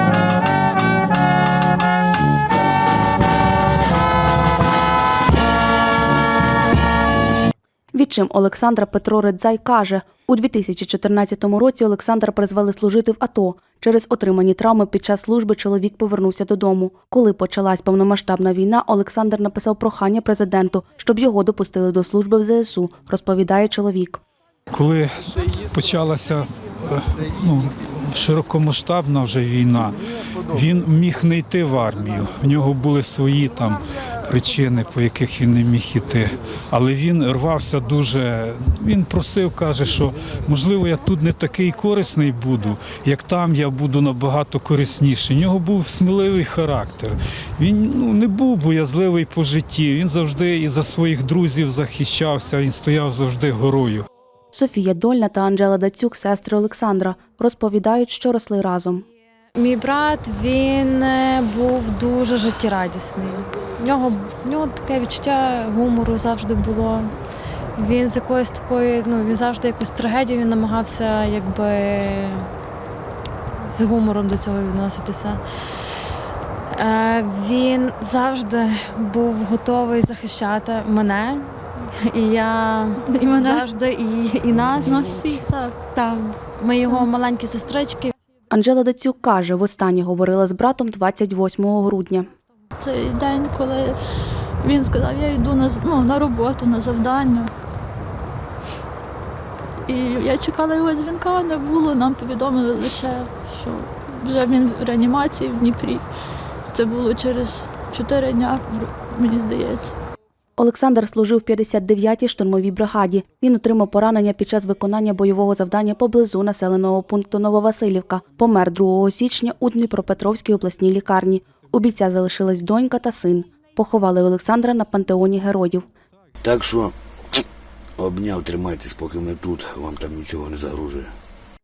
Відчим Олександра Петро Редзай каже, у 2014 році Олександра призвели служити в АТО. Через отримані травми під час служби чоловік повернувся додому. Коли почалась повномасштабна війна, Олександр написав прохання президенту, щоб його допустили до служби в ЗСУ, розповідає чоловік. Коли почалася е, ну, широкомасштабна вже війна, він міг не йти в армію. В нього були свої там причини, по яких він не міг іти. Але він рвався дуже. Він просив, каже, що можливо я тут не такий корисний буду, як там я буду набагато корисніший. У нього був сміливий характер. Він ну, не був боязливий по житті. Він завжди і за своїх друзів захищався, він стояв завжди горою. Софія Дольна та Анжела Дацюк, сестри Олександра, розповідають, що росли разом. Мій брат він е, був дуже життєрадісний. В нього, в нього таке відчуття гумору завжди було. Він з якоюсь такою, ну він завжди якусь трагедію він намагався якби з гумором до цього відноситися. Е, Він завжди був готовий захищати мене. І я І мене. завжди і, і нас. На всіх, так. Там ми його маленькі сестрички. Анжела Дацюк каже, востаннє говорила з братом 28 грудня. Цей день, коли він сказав, я йду на, ну, на роботу, на завдання. І я чекала його дзвінка, не було. Нам повідомили лише, що вже він в реанімації в Дніпрі. Це було через 4 дня, мені здається. Олександр служив в 59-й штурмовій бригаді. Він отримав поранення під час виконання бойового завдання поблизу населеного пункту Нововасилівка. Помер 2 січня у Дніпропетровській обласній лікарні. У бійця залишилась донька та син. Поховали Олександра на пантеоні героїв. Так що обняв, тримайтесь, поки ми тут, вам там нічого не загрожує.